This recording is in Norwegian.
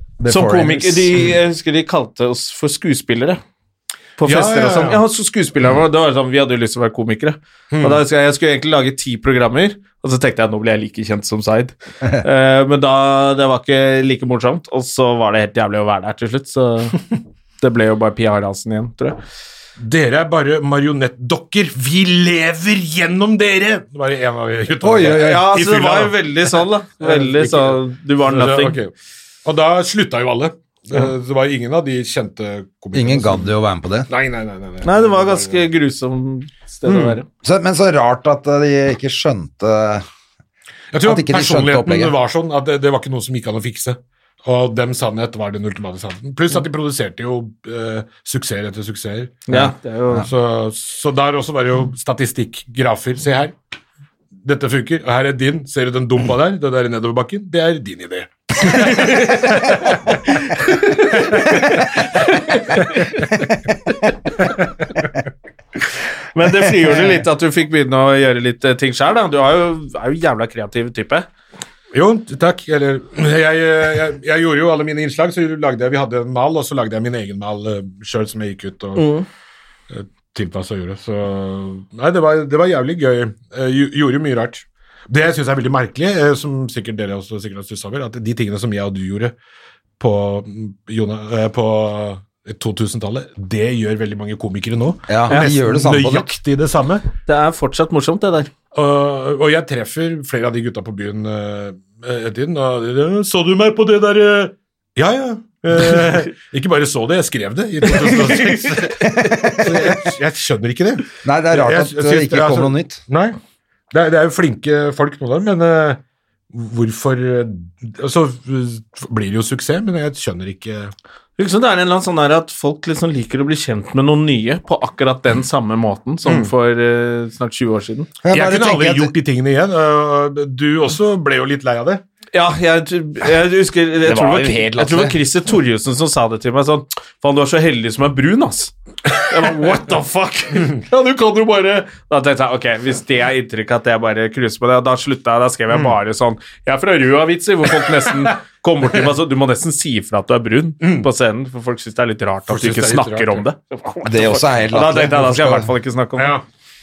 Som komiker, Beforeigners. de, jeg husker de kalte oss for skuespillere. På Ja, fester ja, og sånn. ja. Ja, så skuespillere var det var sånn, Vi hadde jo lyst til å være komikere. Og da husker jeg, jeg skulle egentlig lage ti programmer, og så tenkte jeg nå blir jeg like kjent som Zaid. Eh, men da, det var ikke like morsomt, og så var det helt jævlig å være der til slutt, så det ble jo bare PR-halsen igjen, tror jeg. Dere er bare marionettdokker. Vi lever gjennom dere! Det var en av gutta. Oi, oi, oi. Ja, I så det fylla, var jo da. veldig sånn, da. Veldig Ikke- sånn Du var nothing. Ok. Og da slutta jo alle. Eh, Det var ingen av de kjente komikerne. Ingen som- gadd jo å være med på det. Nei, nei, nei. nei, nei. Nei, det var ganske grusomt Mm. sted Hmm. å være. Så, men så rart at eh, de ikke skjønte Jeg tror at ikke de skjønte opplegget. personligheten var sånn at det, det var ikke noe som gikk an å fikse. Og dem sannhet var den ultimate sannheten. Pluss at de produserte jo eh, suksesser etter suksesser. Ja, det er jo Så, så der også var det jo statistikkgrafer. Se her. Dette funker. Og her er din. Ser du den dumpa der? Det der i nedoverbakken? Det er din idé. Men det frigjorde litt at du fikk begynne å gjøre litt eh, ting sjøl. Du er jo, er jo jævla kreativ type. Jo, takk. Eller jeg, jeg, jeg gjorde jo alle mine innslag, så lagde jeg, vi hadde en mal, og så lagde jeg min egen mal sjøl som jeg gikk ut og mm. tilpassa og gjorde. Så Nei, det var, det var jævlig gøy. Eh, gj- gjorde mye rart. Det jeg syns er veldig merkelig, eh, som sikkert dere også sikkert har stussa over, at de tingene som jeg og du gjorde på, Jona- eh, på 2000-tallet, det gjør veldig mange komikere nå. Ja, de gjør det samme på det. Nøyaktig det samme. Det er fortsatt morsomt, det der. Øh, Og, og jeg treffer flere av de gutta på byen eh, etter tiden. Og de, de, 'Så du meg på det der eh?» Ja, ja. Eh, ikke bare så det, jeg skrev det i 2006. så jeg, jeg skjønner ikke det. Nei, det er rart Jeg- at eh, jeg det synes det ikke er kom så- noe nytt. Nei. Det er, det er jo flinke folk nå der, men eh, hvorfor eh, Så eh, blir det jo suksess, men jeg skjønner ikke Ikke sant, Det er en eller annen sånn der at folk liksom liker å bli kjent med noen nye på akkurat den samme måten som for eh, snart 20 år siden. Jeg, bare kunne tenker aldri at- gjort de tingene igjen. og Du også ble jo litt lei av det. Ja, jeg, tr- jeg husker Jeg, Det tror, var det jo var, helt jeg tror det var latterlig. Christer Torjussen som sa det til meg sånn Faen, du er så heldig som er brun, ass. Jeg bare, What the fuck? Ja, du kan jo bare Da tenkte jeg ok, hvis det er inntrykket at jeg bare cruiser på det, da slutta jeg. Da skrev jeg bare sånn Jeg er fra Rua-vitser, hvor folk nesten kom bort til meg sånn Du må nesten si ifra at du er brun på scenen, for folk syns det er litt rart Folk at du ikke synes det er litt snakker rart, om det. Det også er helt Og da latterlig. tenkte jeg da skal jeg i hvert fall ikke snakke om det.